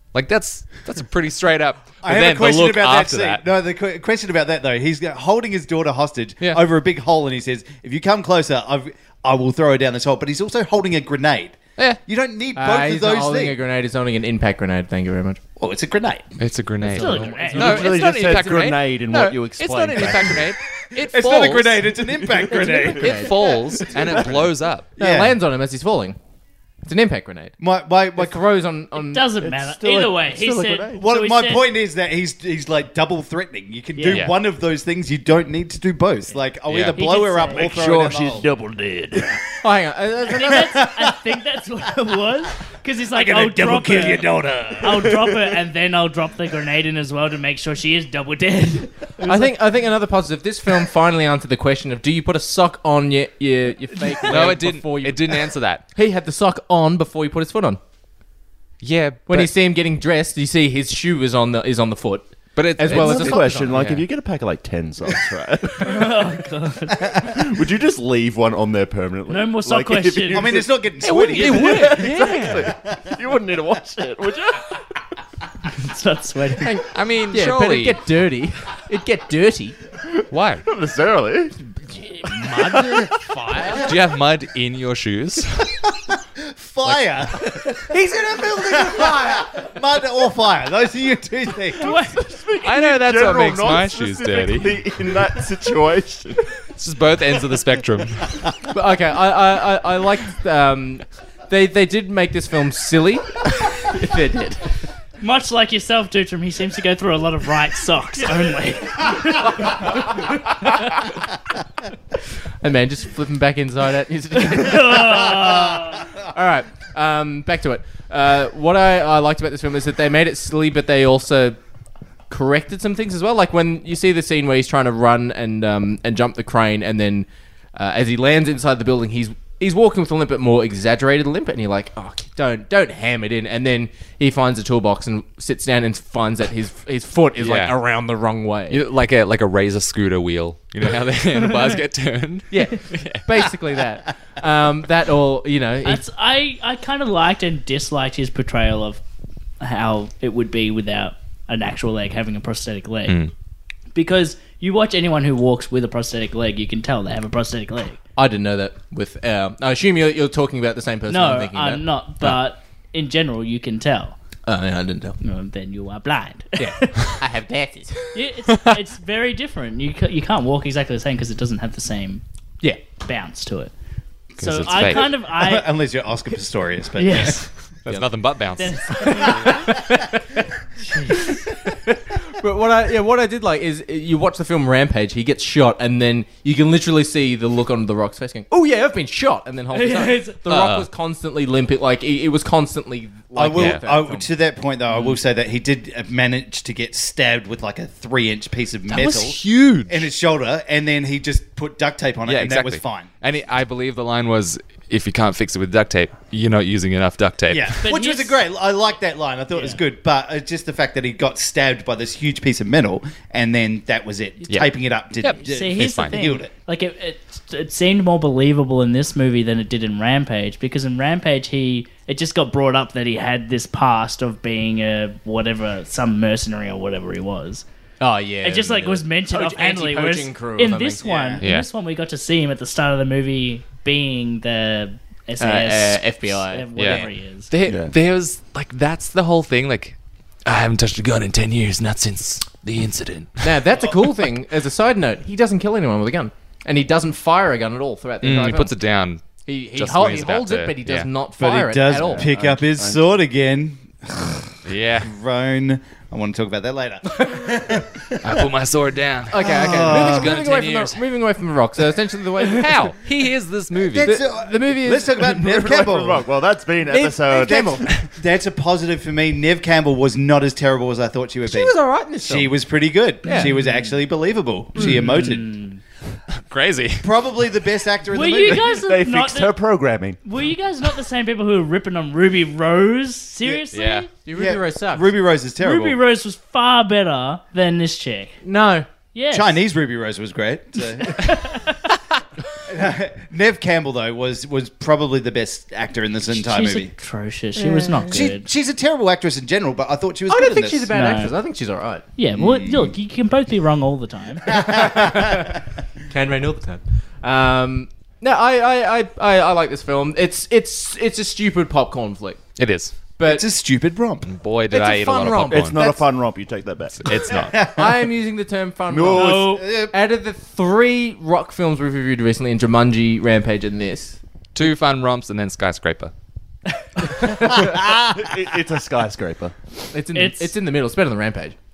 Like that's that's a pretty straight up. I but have then a the question look about that after scene. No, the qu- question about that though. He's got- holding his daughter hostage Yeah. over a big hole, and he says, "If you come closer, I've, I will throw her down this hole." But he's also holding a grenade. Yeah. You don't need both Uh, of he's not those holding a things. grenade. He's holding an impact grenade. Thank you very much. oh, it's a grenade. It's a grenade. Still a grenade. No, it's Literally just not an says impact grenade. grenade in no, what you It's not explained, an Frank. impact grenade. It It's falls. not a grenade. It's an impact grenade. It falls and it blows up. No, Yeah. it lands on him as he's falling. It's an impact grenade. My my my. It throws on on. Doesn't matter. Either way, he still a said. grenade. Well, so he my said- point is that he's he's like double threatening. You can do Yeah. one of those things. You don't need to do both. Like I'll Yeah. either He blow did her up say- or throw her down the hole. double dead. Oh, hang on. Uh, there's I think another- that's, I think that's what it was. Because he's like, I'll drop her. daughter. I'll drop it and then I'll drop the grenade in as well to make sure she is double dead. I think I think another positive. This film finally answered the question of do you put a sock on your your, your fake No, leg it didn't. before you It didn't answer that. He had the sock on before he put his foot on. Yeah, When but, you see him getting dressed, you see his shoe is on the is on the foot. but it's, as as well well as That's a a sock question. on, Like, yeah. if you get a pack of like ten socks, right? Would you just leave one on there permanently? No more sock Like, if question. you- I mean, it's not getting sweaty. is it? You wouldn't need to watch it, would you? It's not sweating. I mean, Yeah, but surely it get dirty. It get dirty. why? Not necessarily. Do you have mud in your shoes? Fire. he's in a building with fire. Mud or fire. Those are your two things. I know that's what General, makes not my shoes dirty. specifically In that situation, It's just both ends of the spectrum. But okay, I I, I, I liked um, they they did make this film silly. they did. Much like yourself, Dutram, he seems to go through a lot of right socks only. And man, just flipping back inside out. Is- All right, um, back to it. Uh, what I, I liked about this film is that they made it silly, but they also corrected some things as well. Like when you see the scene where he's trying to run and um, and jump the crane, and then uh, as he lands inside the building, he's he's walking with a limp, but more exaggerated limp, and you're like, oh, don't don't ham it in. And then he finds a toolbox and sits down and finds that his his foot is like Yeah. around the wrong way. You know, like a like a razor scooter wheel. You know how the handlebars get turned. Yeah, basically that. Um, that all you know. he- That's, I, I kind of liked and disliked his portrayal of how it would be without an actual leg having a prosthetic leg. Hmm. Because you watch anyone who walks with a prosthetic leg, you can tell they have a prosthetic leg. I didn't know that. With uh, I assume you're, you're talking about the same person. No, I'm I'm, thinking about. not, but in general, you can tell. Oh, yeah, I didn't tell. No, then you are blind. Yeah, I have glasses. Yeah, it's, it's very different. You, ca- you can't walk exactly the same because it doesn't have the same Yeah, bounce to it. So it's I fake. kind of I Unless you're Oscar Pistorius, but yes. That's nothing but bounce. Then it's- but what I yeah what I did like is uh, you watch the film Rampage. He gets shot, and then you can literally see the look on the Rock's face, going, "Oh yeah, I've been shot," and then hold his Yeah, own. it's- The Rock was constantly limping, like it, it was constantly. I Like will. that I, film. to that point, though, I will say that he did uh, manage to get stabbed with like a three-inch piece of metal huge. in his shoulder, and then he just put duct tape on it, yeah, and exactly. that was fine. And it, I believe the line was, "If you can't fix it with duct tape, you're not using enough duct tape." Yeah, But which was his- a great. I like that line. I thought it was Yeah. good, but it's just the fact that he got stabbed by this huge piece of metal, and then that was it. Yeah. Taping it up did. Yep. did- See, here's the fine. Healed thing. it. Like it, it, it seemed more believable in this movie than it did in Rampage because in Rampage he it just got brought up that he had this past of being a whatever some mercenary or whatever he was. Oh yeah, It just like was mentioned Poach- offhandedly. whereas anti-poaching crew or in something. this one, in Yeah. this one we got to see him at the start of the movie being the SAS, Uh, uh, FBI. whatever Yeah. he is. There, there's like that's the whole thing. Like, I haven't touched a gun in ten years, not since the incident. Now that's a cool thing. As a side note, he doesn't kill anyone with a gun, and he doesn't fire a gun at all throughout the entire Mm, he film. puts it down. He, he, just hol- when he he's about holds it, to- but he does yeah. not But fire he it at all. does pick up his sword again. Yeah, Roan. I want to talk about that later. I put my sword down. Okay, okay. It's moving, gone moving 10 away from years. the, moving away from the rock. So essentially, the way How he is this movie? That's- the, the movie is Let's talk about Nev Campbell. Well, that's been Neve- Neve episode. Campbell. That's a positive for me. Nev Campbell was not as terrible as I thought she would be. She was all right in this She film. was pretty good. She was actually believable. She emoted. Crazy. Probably the best actor in Hmm. Were the movie. you guys They not fixed the- her programming. Were you guys not the same people who were ripping on Ruby Rose? Seriously? Yeah. Dude, Yeah, Ruby Rose sucks. Ruby Rose is terrible. Ruby Rose was far better than this chick. No. Yes. Chinese Ruby Rose was great. so. Nev Campbell though was was probably the best actor in this entire She's movie. atrocious. She was not She, good. she's a terrible actress in general, but I thought she was. I good don't in think this. she's a bad No. actress. I think she's all right. yeah, well, look, you can both be wrong all the time. Can rain all the time. Um, no, I, I, I, I, I like this film. It's it's it's a stupid popcorn flick, It is. but It's a stupid romp. Boy, did It's a I eat a fun lot of romp. popcorn. It's not a fun romp. You take that back. It's not. I am using the term fun. No, romp. Uh, Out of the three rock films we've reviewed recently, in Jumanji, Rampage, and this, Two fun romps and then skyscraper. It- it's a skyscraper. it's in the, it's, It's- in the middle. It's better than Rampage.